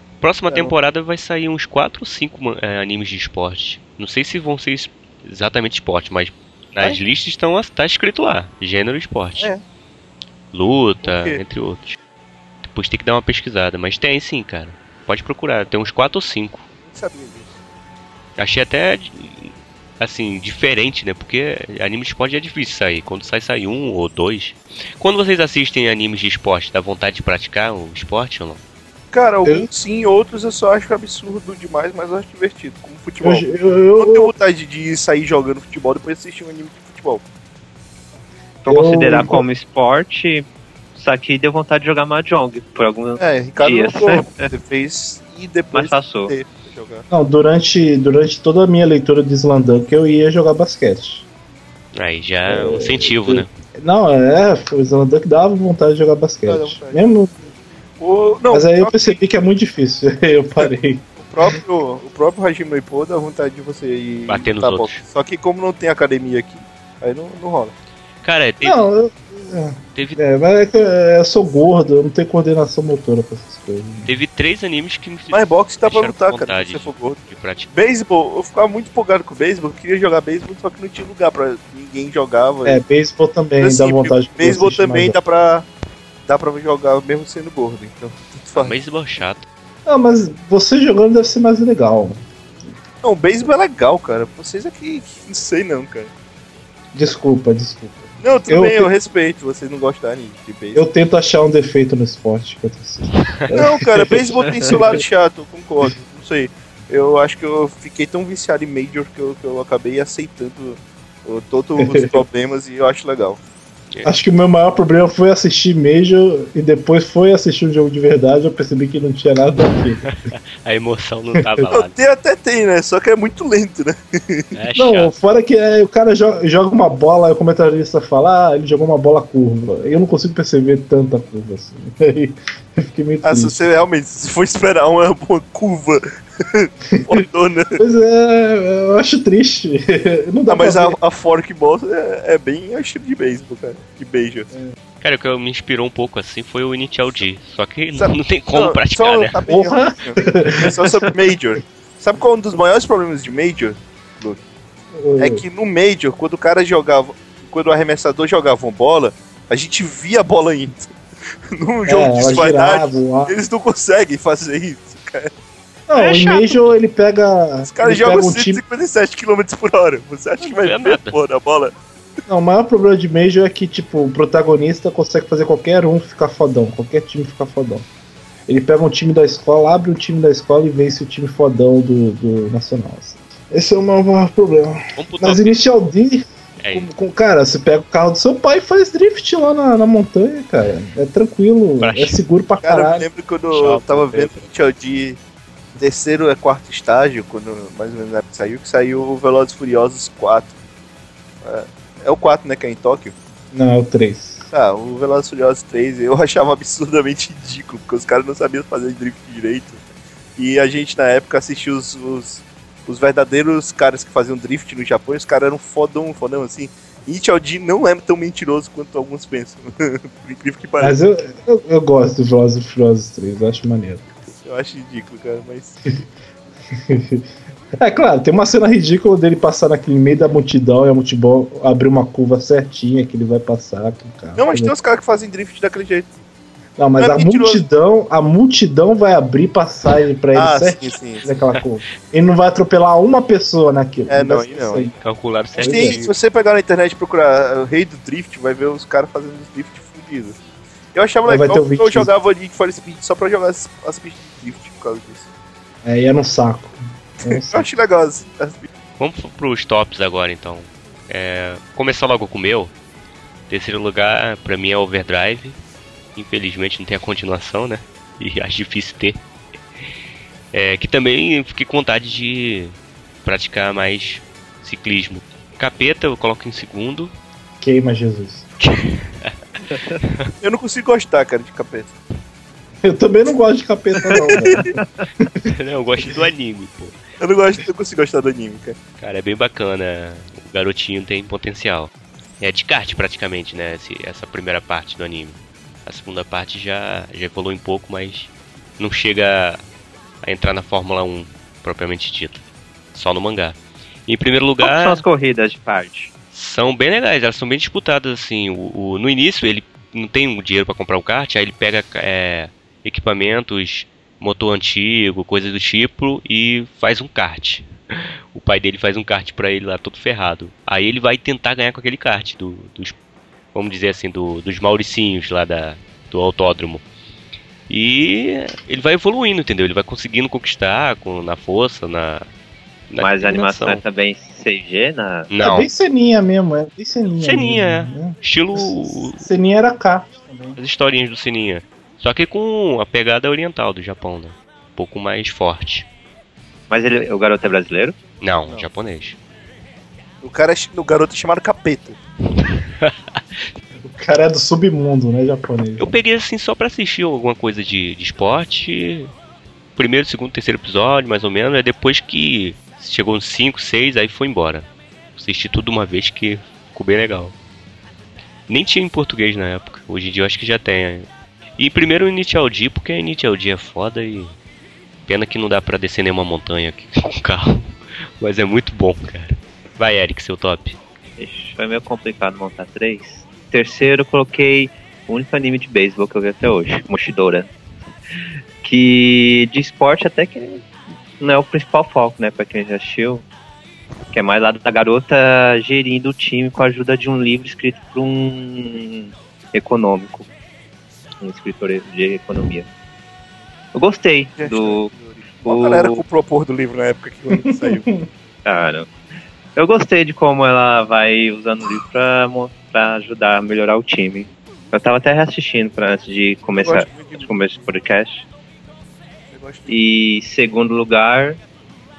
Próxima Não. temporada vai sair uns 4 ou 5 man- eh, animes de esporte. Não sei se vão ser es- exatamente esporte, mas nas listas estão, a- tá escrito lá: gênero esporte. É. Luta, Por quê? entre outros. Depois tem que dar uma pesquisada, mas tem sim, cara. Pode procurar, tem uns 4 ou 5. não sabia disso. Achei até assim, diferente, né? Porque anime de esporte é difícil sair. Quando sai, sai um ou dois. Quando vocês assistem animes de esporte, dá vontade de praticar o esporte ou não? Cara, alguns sim, outros eu só acho absurdo demais, mas eu acho divertido. Como futebol. Eu- eu- Eu não eu- tenho vontade de sair jogando futebol depois de assistir um anime de futebol. pra Eu- considerar como esporte, isso aqui deu vontade de jogar Mahjong por algum. É, Ricardo Yes. jogou, você fez e depois Mas passou. você jogar. não, durante, durante toda a minha leitura de Slandan, que eu ia jogar basquete. É. Aí já é um incentivo, né? Não, é, foi o Zandan que dava vontade de jogar basquete. Dava vontade. Mesmo, O, não, mas aí o, eu próprio, percebi que é muito difícil, eu parei. o próprio o próprio Hajime Noipo dá vontade de você ir Bater nos lutar outros. boxe. Só que como não tem academia aqui, aí não, não rola. Cara, teve, Não, eu, teve, é, mas é que eu, eu sou gordo, eu não tenho coordenação motora pra essas coisas. teve três animes que me fizeram Mas boxe dá pra Deixaram lutar, com cara, se vontade. você for gordo. de prática. Beisebol, eu ficava muito empolgado com o beisebol, eu queria jogar beisebol, só que não tinha lugar pra ninguém jogava. É, beisebol também Assim, dá vontade porque Beisebol existe também mais- dá pra, dá pra jogar mesmo sendo gordo, então. tanto faz. Baseball é chato. Ah, mas você jogando deve ser mais legal. Não, o beisebol é legal, cara. Vocês aqui, não sei não, cara. Desculpa, desculpa. Não, tudo Eu- bem, eu respeito vocês não gostarem de beisebol. Eu tento achar um defeito no esporte que eu tô assistindo. Não, cara, beisebol tem seu lado chato, eu concordo. Não sei. Eu acho que eu fiquei tão viciado em Major que eu, que eu acabei aceitando uh, todos os problemas e eu acho legal. Acho que o meu maior problema foi assistir Major e depois foi assistir um jogo de verdade. Eu percebi que não tinha nada aqui. A emoção não tava Não, lá. tem até tem, né? Só que é muito lento, né? É Não, chato. fora que é, o cara jo- joga, uma bola, aí o comentarista fala, ah, ele jogou uma bola curva. Eu não consigo perceber tanta curva assim. Aí eu fiquei meio Ah, se triste. você realmente se for esperar uma, uma curva fodona. Pois é, eu acho triste. Não dá Ah, mas pra a, ver. a forkball é, é bem o estilo de beisebol, cara. De beijo. Cara, o que me inspirou um pouco assim foi o Initial D. Só que Sabe- não tem como Não, praticar, só, né? tá bem Porra. rapidinho. É só sobre Major. Sabe qual é um dos maiores problemas de Major? Hum. É que no Major, quando o cara jogava. Quando o arremessador jogava uma bola, a gente via a bola indo. Num É, jogo de ela esquadade, girava, lá. eles não conseguem fazer isso. Não, É o chato. Major ele pega. Os caras ele pega jogam assim um time. 157 km por hora. Você acha que vai Não é ver a nada. porra da bola? Não, o maior problema de Major é que, tipo, o protagonista consegue fazer qualquer um ficar fodão, qualquer time ficar fodão. Ele pega um time da escola, abre o time da escola e vence o time fodão do, do Nacional. assim. Esse é o meu maior problema. Vamos pro Mas top. Initial D, É, com, com- cara, você pega o carro do seu pai e faz drift lá na, na montanha, cara. É tranquilo, Praxe. é seguro pra Cara, eu me caralho. lembro quando eu Chato, tava né? vendo que tinha de terceiro a quarto estágio, quando mais ou menos na época que saiu, que saiu o Velozes e Furiosos 4. É, é o 4, né, que é em Tóquio? Não, é o 3. Ah, o Velozes e Furiosos 3 eu achava absurdamente ridículo, porque os caras não sabiam fazer drift direito. E a gente, na época, assistiu os, os, os verdadeiros caras que faziam drift no Japão, e os caras eram fodão, fodão assim. E D não é tão mentiroso quanto alguns pensam, por incrível que pareça. Mas eu, eu, eu gosto do Velozes e Furiosos 3, eu acho maneiro. Eu acho ridículo, cara, mas... É claro, tem uma cena ridícula dele passar naquele meio da multidão e a multidão abrir uma curva certinha que ele vai passar com o carro. Não, mas tem uns caras que fazem drift daquele jeito. Não, mas não é a mentiroso. multidão, a multidão vai abrir passagem pra ele certinho Ah, sim. naquela curva. Ele não vai atropelar uma pessoa naquilo. É, não, vai ser não. isso aí. Calcularam Mas É tem, verdade. certinho. se você pegar na internet e procurar ah, o rei do drift, vai ver os caras fazendo os drift fudidos. Eu achava Aí vai legal ter um o porque eu Vitinho. jogava Need for Speed só pra jogar as, as pistas de drift por causa disso. É, e é no saco. É no Eu saco. achei legal assim, tá? as, as pistas. Vamos pros tops agora então. É, começar logo com o meu. Terceiro lugar, pra mim, é Overdrive. Infelizmente não tem a continuação, né? E acho difícil ter. É, que também fiquei com vontade de praticar mais ciclismo. Capeta eu coloco em segundo. Queima Jesus. Eu não consigo gostar, cara, de capeta. Eu também não gosto de capeta, não. velho. Né, eu gosto do anime, pô. Eu não gosto, eu consigo gostar do anime, cara. Cara, é bem bacana. O garotinho tem potencial. É de kart praticamente, né? esse- essa primeira parte do anime. A segunda parte já, já evolui um pouco, mas não chega a entrar na Fórmula 1, propriamente dita. Só no mangá. Em primeiro Como são lugar, as corridas de parte? são bem legais, elas são bem disputadas, assim. O, o- no início ele não tem o dinheiro pra comprar o kart, aí ele pega é, equipamentos, motor antigo, coisas do tipo, e faz um kart. O pai dele faz um kart pra ele lá todo ferrado. Aí ele vai tentar ganhar com aquele kart do- dos, vamos dizer assim, do- dos Mauricinhos lá da, do autódromo. E ele vai evoluindo, entendeu? Ele vai conseguindo conquistar com, na força, na. na Mas a determinação. animação é também CG na. É Não, bem ceninha mesmo, é bem ceninha. Ceninha, mesmo, né? estilo é. Ceninha era K. as historinhas do Sininha. Só que com a pegada oriental do Japão, né? Um pouco mais forte. Mas ele, o garoto é brasileiro? Não, Não. japonês. O cara, é ch- o garoto é chamado capeta. cara é do submundo, né, japonês? Eu peguei assim só pra assistir alguma coisa de, de esporte. Primeiro, segundo, terceiro episódio, mais ou menos. É depois que chegou uns 5, 6, aí foi embora. Assisti tudo uma vez que ficou bem legal. Nem tinha em português na época. Hoje em dia eu acho que já tem. E primeiro o Initial D, porque Initial D é foda e. Pena que não dá pra descer nenhuma montanha aqui com o carro. Mas é muito bom, cara. Vai, Eric, seu top. Ixi, Foi meio complicado montar três. Terceiro, eu coloquei o único anime de beisebol que eu vi até hoje, Mochidora. Que de esporte até que não é o principal foco, né, pra quem já assistiu. Que é mais lá da garota gerindo o time com a ajuda de um livro escrito por um econômico. Um escritor de economia. Eu gostei do... Qual o- a galera comprou a porra do livro na época que o livro saiu? Cara, eu gostei de como ela vai usando o livro pra, mo- pra ajudar a melhorar o time. Eu tava até reassistindo pra, antes de Eu começar, gosto muito antes de- de começar esse podcast. eu gosto de- E segundo lugar,